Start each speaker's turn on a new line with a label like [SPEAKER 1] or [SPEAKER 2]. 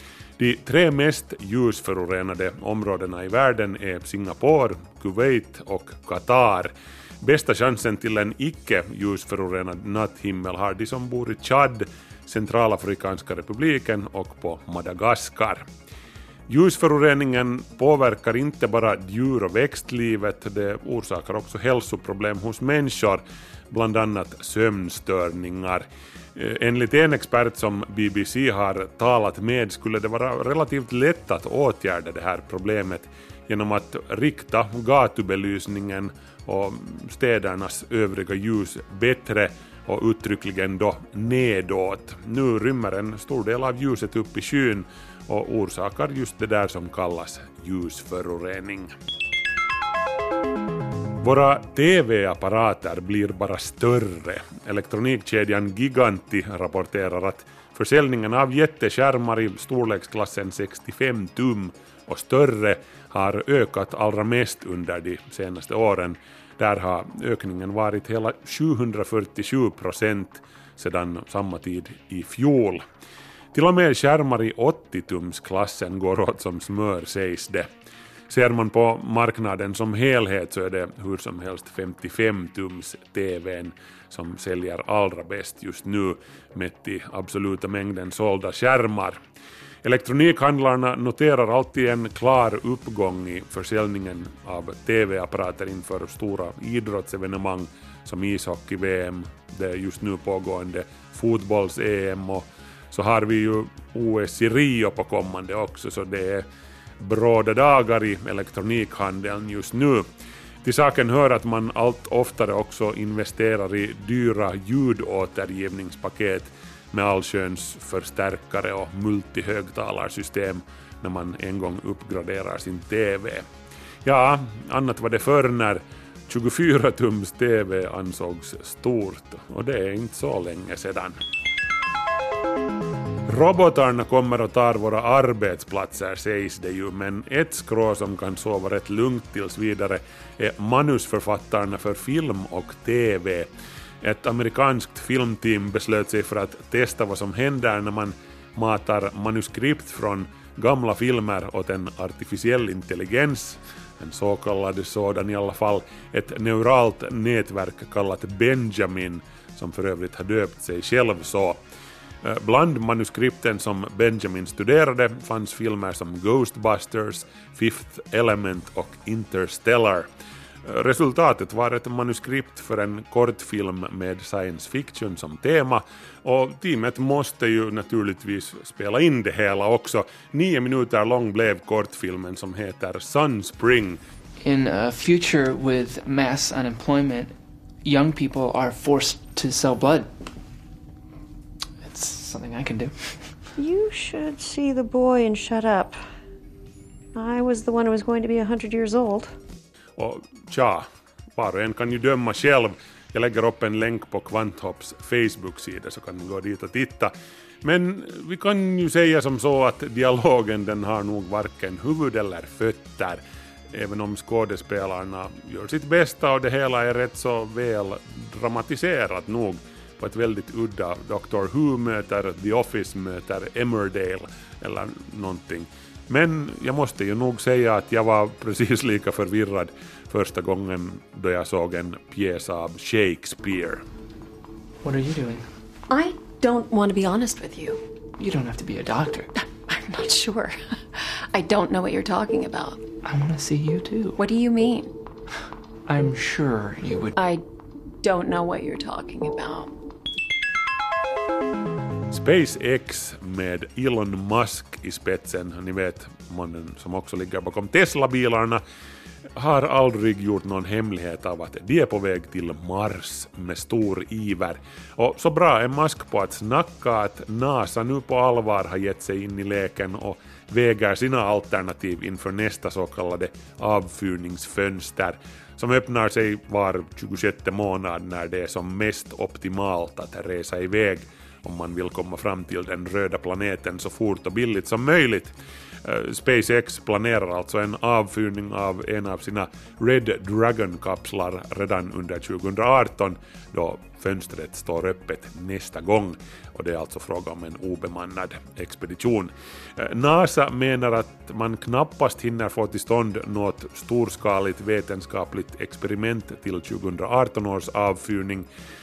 [SPEAKER 1] De tre mest ljusförorenade områdena i världen är Singapore, Kuwait och Qatar. Bästa chansen till en icke ljusförorenad natthimmel har de som bor i Chad, Centralafrikanska republiken och på Madagaskar. Ljusföroreningen påverkar inte bara djur och växtlivet, det orsakar också hälsoproblem hos människor, bland annat sömnstörningar. Eh, enligt en expert som BBC har talat med skulle det vara relativt lätt att åtgärda det här problemet genom att rikta gatubelysningen och städernas övriga ljus bättre och uttryckligen då nedåt. Nu rymmer en stor del av ljuset upp i skyn och orsakar just det där som kallas ljusförorening. Våra TV-apparater blir bara större. Elektronikkedjan Giganti rapporterar att försäljningen av jätteskärmar i storleksklassen 65 tum och större har ökat allra mest under de senaste åren. Där har ökningen varit hela 747 procent sedan samma tid i fjol. Till och med skärmar i 80-tumsklassen går åt som smör sägs det. Ser man på marknaden som helhet så är det hur som helst 55-tums TVn som säljer allra bäst just nu mätt i absoluta mängden sålda skärmar. Elektronikhandlarna noterar alltid en klar uppgång i försäljningen av TV-apparater inför stora idrottsevenemang som ishockey-VM, det just nu pågående fotbolls-EM och så har vi ju OS i Rio på kommande också, så det är bråda dagar i elektronikhandeln just nu. Till saken hör att man allt oftare också investerar i dyra ljudåtergivningspaket med allsköns förstärkare och multihögtalarsystem när man en gång uppgraderar sin TV. Ja, annat var det förr när 24 tums TV ansågs stort och det är inte så länge sedan. Robotarna kommer och tar våra arbetsplatser sägs det ju, men ett skrå som kan sova rätt lugnt tills vidare är manusförfattarna för film och TV. Ett amerikanskt filmteam beslöt sig för att testa vad som händer när man matar manuskript från gamla filmer åt en artificiell intelligens, en så kallad sådan i alla fall, ett neuralt nätverk kallat Benjamin, som för övrigt har döpt sig själv så. Eh, bland manuskripten som Benjamin studerade fanns filmer som Ghostbusters, Fifth Element och Interstellar. Eh, resultatet var ett manuskript för en kortfilm med science fiction som tema och teamet måste ju naturligtvis spela in det hela också. Nio minuter lång blev kortfilmen som heter Sunspring
[SPEAKER 2] In a future with mass unemployment, young people are forced to sell blood. Something I can do.
[SPEAKER 3] You should see the boy and shut up. I was the one who was going to be a hundred years old.
[SPEAKER 1] Och tja, var och en kan ju döma själv. Jag lägger upp en länk på Kvanthopps Facebook-sida så kan ni gå dit och titta. Men vi kan ju säga som så att dialogen den har nog varken huvud eller fötter. Även om skådespelarna gör sitt bästa och det hela är rätt så väl dramatiserat nog på ett väldigt udda Doctor Who möter The Office möter Emmerdale eller någonting. Men jag måste ju nog säga att jag var precis lika förvirrad första gången då jag såg en pjäs av Shakespeare.
[SPEAKER 2] What are you doing?
[SPEAKER 3] I don't want to be honest with you.
[SPEAKER 2] You don't have to be a doctor.
[SPEAKER 3] I'm not sure. I don't know what you're talking about.
[SPEAKER 2] I want to see you too.
[SPEAKER 3] What do you mean?
[SPEAKER 2] I'm sure you would.
[SPEAKER 3] I don't know what you're talking about.
[SPEAKER 1] SpaceX med Elon Musk i spetsen, ni vet mannen som också ligger bakom Tesla-bilarna, har aldrig gjort någon hemlighet av att de är på väg till Mars med stor iver. Och så bra är Musk på att snacka att NASA nu på allvar har gett sig in i leken och väger sina alternativ inför nästa så kallade avfyrningsfönster som öppnar sig var 26 månad när det är som mest optimalt att resa iväg om man vill komma fram till den röda planeten så fort och billigt som möjligt. Eh, SpaceX planerar alltså en avfyrning av en av sina Red Dragon-kapslar redan under 2018 då fönstret står öppet nästa gång och det är alltså fråga om en obemannad expedition. Eh, NASA menar att man knappast hinner få till stånd något storskaligt vetenskapligt experiment till 2018 års avfyrning